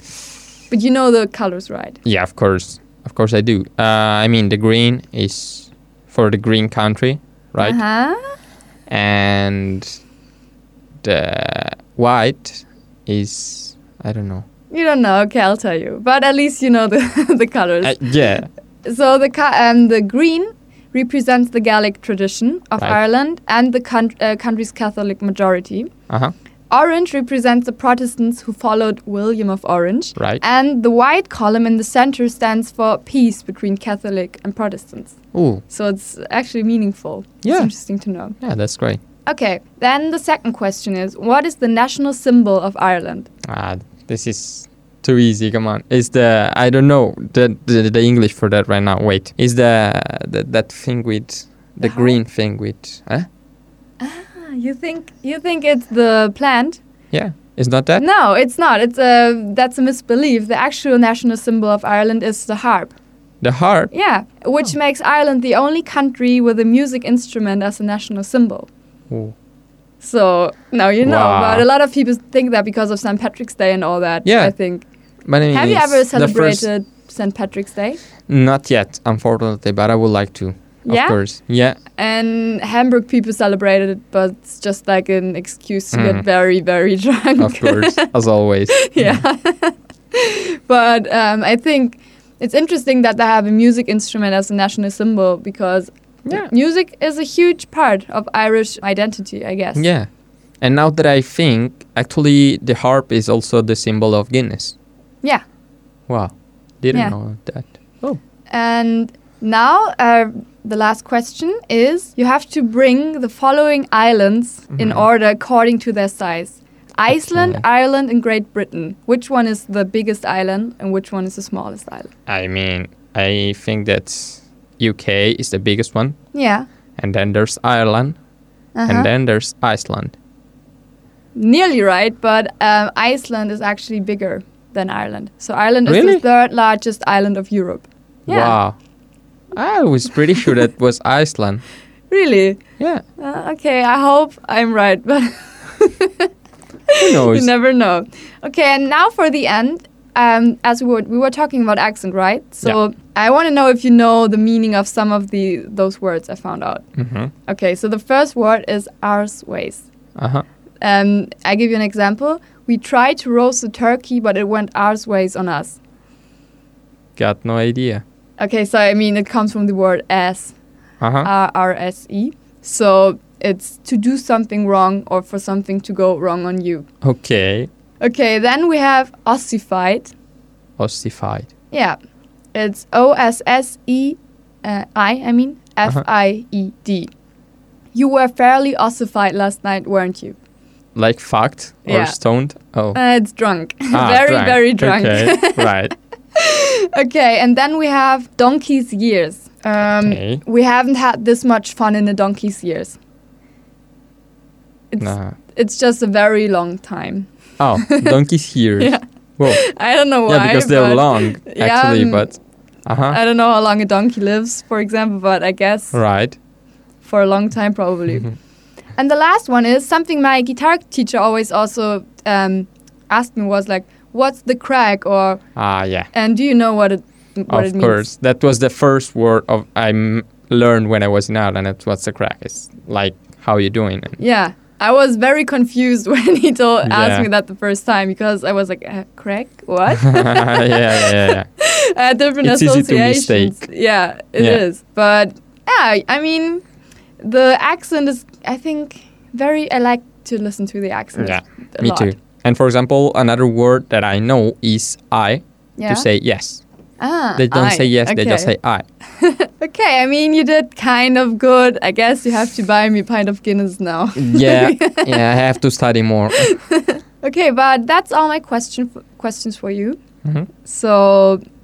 But you know the colors, right? Yeah, of course. Of course I do. Uh, I mean, the green is for the green country, right? Uh-huh. And the white is, I don't know. You don't know. Okay, I'll tell you. But at least you know the the colors. Uh, yeah. so the co- um, the green represents the Gaelic tradition of Right. Ireland and the coun- uh, country's Catholic majority. Uh huh. Orange represents the Protestants who followed William of Orange. Right. And the white column in the center stands for peace between Catholic and Protestants. Ooh. So it's actually meaningful. It's Yeah. interesting to know. Yeah, that's great. Okay, then the second question is what is the national symbol of Ireland? Ah, this is too easy. Come on. Is the I don't know the the, the English for that right now. Wait. Is the, the that thing with the The green thing with? Huh? Ah, you think you think it's the plant? Yeah. It's not that? No, it's not. It's a that's a misbelief. The actual national symbol of Ireland is the harp. The harp. Yeah, which makes Ireland the only country with a music instrument as a national symbol. Ooh. So now you know, Wow. but a lot of people think that because of St. Patrick's Day and all that. Yeah. I think. But mean, Have you ever celebrated St. Patrick's Day? Not yet, unfortunately, but I would like to. Yeah? Of course. Yeah. And Hamburg people celebrated it, but it's just like an excuse to Mhm. get very, very drunk. Of course. as always. yeah. but um, I think it's interesting that they have a music instrument as a national symbol because Yeah. music is a huge part of Irish identity, I guess. Yeah. And now that I think, actually, the harp is also the symbol of Guinness. Yeah. Wow. Didn't Yeah. know that. Oh. And now uh, the last question is you have to bring the following islands in Mhm. order according to their size. Iceland, Okay. Ireland, and Great Britain. Which one is the biggest island and which one is the smallest island? I mean, I think that UK is the biggest one. Yeah. And then there's Ireland. Uh-huh. And then there's Iceland. Nearly right, but um, Iceland is actually bigger than Ireland. So Ireland is the third largest island of Europe. Yeah. Wow. I was pretty sure that was Iceland. Really? Yeah. Uh, okay, I hope I'm right, but Who knows? you never know. Okay, and now for the end, um, as we were we were talking about accent, right? So I want to know if you know the meaning of some of the those words I found out. mm-hmm. Okay, so the first word is arseways. Uh huh. Um, I give you an example. We tried to roast the turkey, but it went arseways on us. Got no idea. Okay, so I mean it comes from the word as, Uh huh. R R S E. So it's to do something wrong or for something to go wrong on you. okay. Okay, then we have ossified. Ossified. Yeah, it's O S S E uh, I, I mean, F I E D. You were fairly ossified last night, weren't you? Like fucked or Yeah. stoned? Oh. Uh, it's drunk. Ah, very, very drunk. Okay. right. okay, and then we have donkey's years. Um, Okay. We haven't had this much fun in a donkey's years. It's, Nah. it's just a very long time. Oh, donkey's ears. Yeah. Whoa. I don't know why. yeah, because they're long, Yeah, actually, um, but. Uh huh. I don't know how long a donkey lives, for example, but I guess Right. for a long time probably. Mhm. And the last one is something my guitar teacher always also um, asked me was like, "What's the crack?" or Ah, yeah. "And do you know what it what of it means?" course. That was the first word of I m- learned when I was in Ireland. It's what's the crack? It's like how are you doing? And Yeah, I was very confused when he told asked Yeah. me that the first time because I was like, uh, "Crack? What?" yeah, yeah, yeah. Different It's associations. Yeah, it is. Yeah. But yeah, I mean, the accent is. I think very. I like to listen to the accent. Yeah, a Me lot. too. And for example, another word that I know is aye Yeah. to say yes. Ah, They don't I. say yes, they just say aye. Okay, I mean, you did kind of good. I guess you have to buy me a pint of Guinness now. Yeah, yeah, I have to study more. Okay, but that's all my question f- questions for you. Mhm. So,